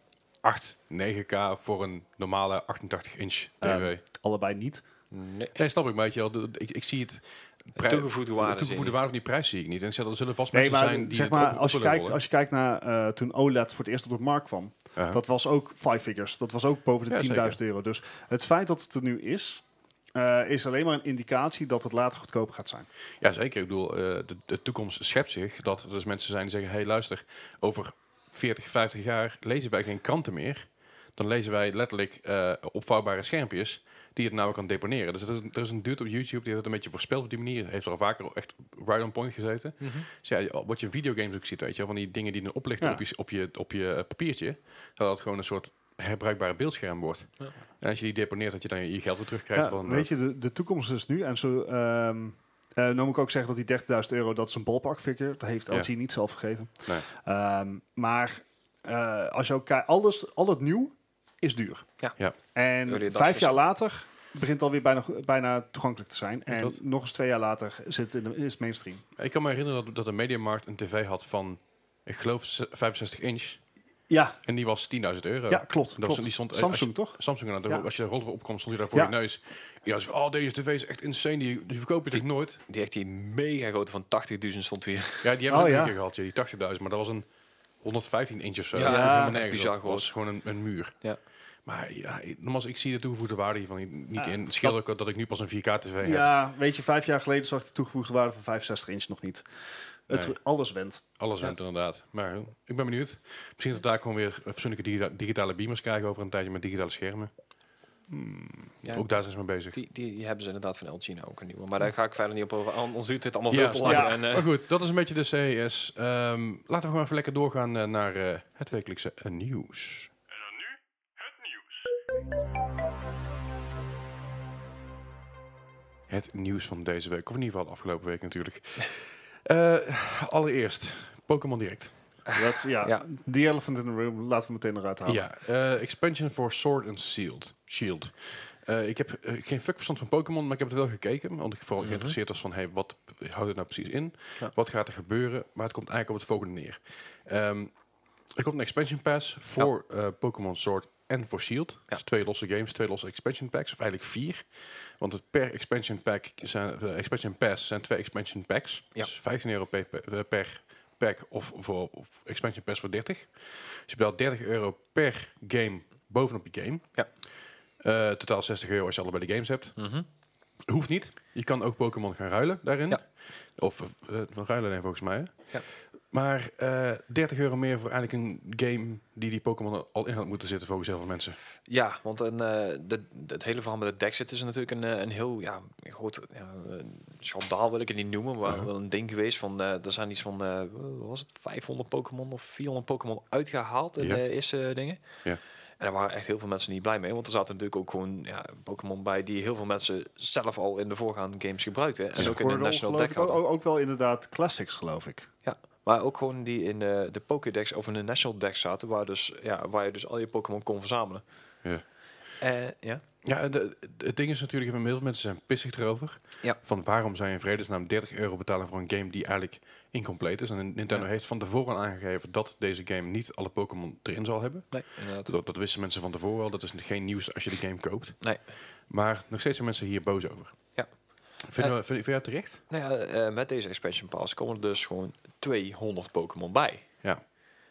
8, 9k voor een normale 88-inch tv. Eh, nee, Allebei niet. Nee. snap ik, maar weet je wel, de- de- ik, ik zie het... pri- Toegevoegde de waarde. zie toegevoegde je waarde van die prijs zie ik niet. En ik zeg, er zullen vast Nee, mensen maar zijn die zeg het maar, op- als, je op willen kijkt, rollen. als je kijkt naar eh, toen OLED voor het eerst op de markt kwam. Ja. Dat was ook five figures. Dat was ook boven Ja, de zeker. 10.000 euro. Dus het feit dat het er nu is, eh, is alleen maar een indicatie dat het later goedkoper gaat zijn. Ja, zeker. Ik bedoel, eh, de, de toekomst schept zich. Dat er dus mensen zijn die zeggen, hey, luister, over 40, 50 jaar lezen wij geen kranten meer. Dan lezen wij letterlijk eh, opvouwbare schermpjes die het nou kan deponeren. Dus er is, er is een dude op YouTube die heeft het een beetje voorspeld op die manier. Heeft er al vaker echt right on point gezeten. Mhm. Dus ja, wat je in videogames ook ziet, weet je wel, van die dingen die dan oplichten Ja. op, je, op, je, op je eh, papiertje. Dat het gewoon een soort herbruikbare beeldscherm wordt. Ja. En als je die deponeert, dat je dan je geld weer terugkrijgt. Ja, van, eh, weet je, de, de toekomst is nu. En zo, ehm eh, nou moet ik ook zeggen dat die 30.000 euro, dat is een ballpark figure. Dat heeft Ja. LG niet zelf gegeven. Nee. Ehm, maar eh, als je ook kijkt, alles, al het nieuw is duur. Ja. Ja. Early En vijf adopters. jaar later begint het alweer bijna, go- bijna toegankelijk te zijn. En Klopt. nog eens twee jaar later zit het in de, is het mainstream. Ik kan me herinneren dat, dat de Mediamarkt een tv had van, ik geloof, z- 65 inch. Ja, En die was 10.000 euro. ja klopt. was- klopt. die stond- eh, Samsung, toch? Samsung, aan de- Ja. als je daar rond op komt, stond je daar voor Ja. je neus. Ja, zo, oh, deze tv is echt insane. Die, die verkopen natuurlijk nooit. Die echt die mega grote van 80.000 stond weer. Ja, die hebben Oh, we ook ja. een keer gehad, ja, die 80.000. Maar dat was een 115 inch of zo. Ja, Dat was ja, helemaal echt nergens bizar op. Dat was gewoon een, een muur. Ja. Maar ja, ik- nogmaals, ik zie de toegevoegde waarde hiervan niet Ja, in. Het scheelt ook dat ik nu pas een 4K tv heb. Ja, weet je, vijf jaar geleden zag ik de toegevoegde waarde van 65 inch nog niet. Het, Nee. Alles went. Alles went inderdaad. Maar eh, ik ben benieuwd. Misschien dat we daar gewoon weer eh, fatsoenlijke digita- digitale beamers krijgen over een tijdje met digitale schermen. Ja, Ook daar zijn ze mee bezig. die, die, die hebben ze inderdaad van LG nou ook een nieuwe. Maar daar ga ik verder niet op over. An- Ons duurt dit allemaal Ja, veel te lang. ja. En, eh, Maar goed, dat is een beetje de CES. Ehm, laten we gewoon even lekker doorgaan eh, naar eh, het wekelijkse eh, nieuws. En dan nu het nieuws. Het nieuws van deze week, of in ieder geval de afgelopen week natuurlijk. Eh, allereerst, Pokémon Direct. Dat, ja, Ja. The Elephant in the Room laten we meteen eruit halen. Ja, eh, expansion voor Sword and Shield. Shield. Eh, ik heb eh, geen fuck verstand van Pokémon, maar ik heb het wel gekeken. Want ik vooral Mhm. geïnteresseerd was van, hey, wat houdt het nou precies in? Ja. Wat gaat er gebeuren? Maar het komt eigenlijk op het volgende neer. Ehm, er komt een expansion pass voor eh, Pokémon Sword en voor Shield. Dus twee losse games, twee losse expansion packs. Of eigenlijk vier. Want het per expansion, pack zijn, eh, expansion pass zijn twee expansion packs. Ja. Dus 15 euro per, per- per pack of voor of expansion pass voor 30. Dus je betaalt 30 euro per game bovenop je game. Ja. Eh, totaal 60 euro als je allebei de games hebt. Mhm. Hoeft niet. Je kan ook Pokémon gaan ruilen daarin. Ja. Of eh, van ruilen nee, volgens mij. hè? Ja. Maar eh, 30 euro meer voor eigenlijk een game die die Pokémon al in had moeten zitten volgens heel veel mensen. Ja, want een, eh, dat- dat hele verhaal met het Dexit is natuurlijk een, eh, een heel ja, groot ja, een schandaal, wil ik het niet noemen, maar Ja. wel een ding geweest van, eh, er zijn iets van, eh, wat was het, 500 Pokémon of 400 Pokémon uitgehaald in Ja. de eerste dingen. Ja. En daar waren echt heel veel mensen niet blij mee, want er zaten natuurlijk ook gewoon ja, Pokémon bij die heel veel mensen zelf al in de voorgaande games gebruikten. En Dus ook in de Squirtle, National geloof Deck ik, ook, hadden. ook wel inderdaad classics, geloof ik. Maar ook gewoon die in de, de Pokédex of in de National Deck zaten, waar, dus, ja, waar je dus al je Pokémon kon verzamelen. Ja. Eh, ja. Ja, de- het ding is natuurlijk, heel veel mensen zijn pissig erover. Ja. Van waarom zou je in vredesnaam 30 euro betalen voor een game die eigenlijk incompleet is. En Nintendo Ja. heeft van tevoren aangegeven dat deze game niet alle Pokémon erin zal hebben. Nee, inderdaad. Dat, dat wisten mensen van tevoren wel. Dat is geen nieuws als je de game koopt. Nee. Maar nog steeds zijn mensen hier boos over. Ja. Eh. Vind, je, vind, vind je het terecht? Nou ja, eh, met deze expansion pass komen er dus gewoon 200 Pokémon bij. Ja.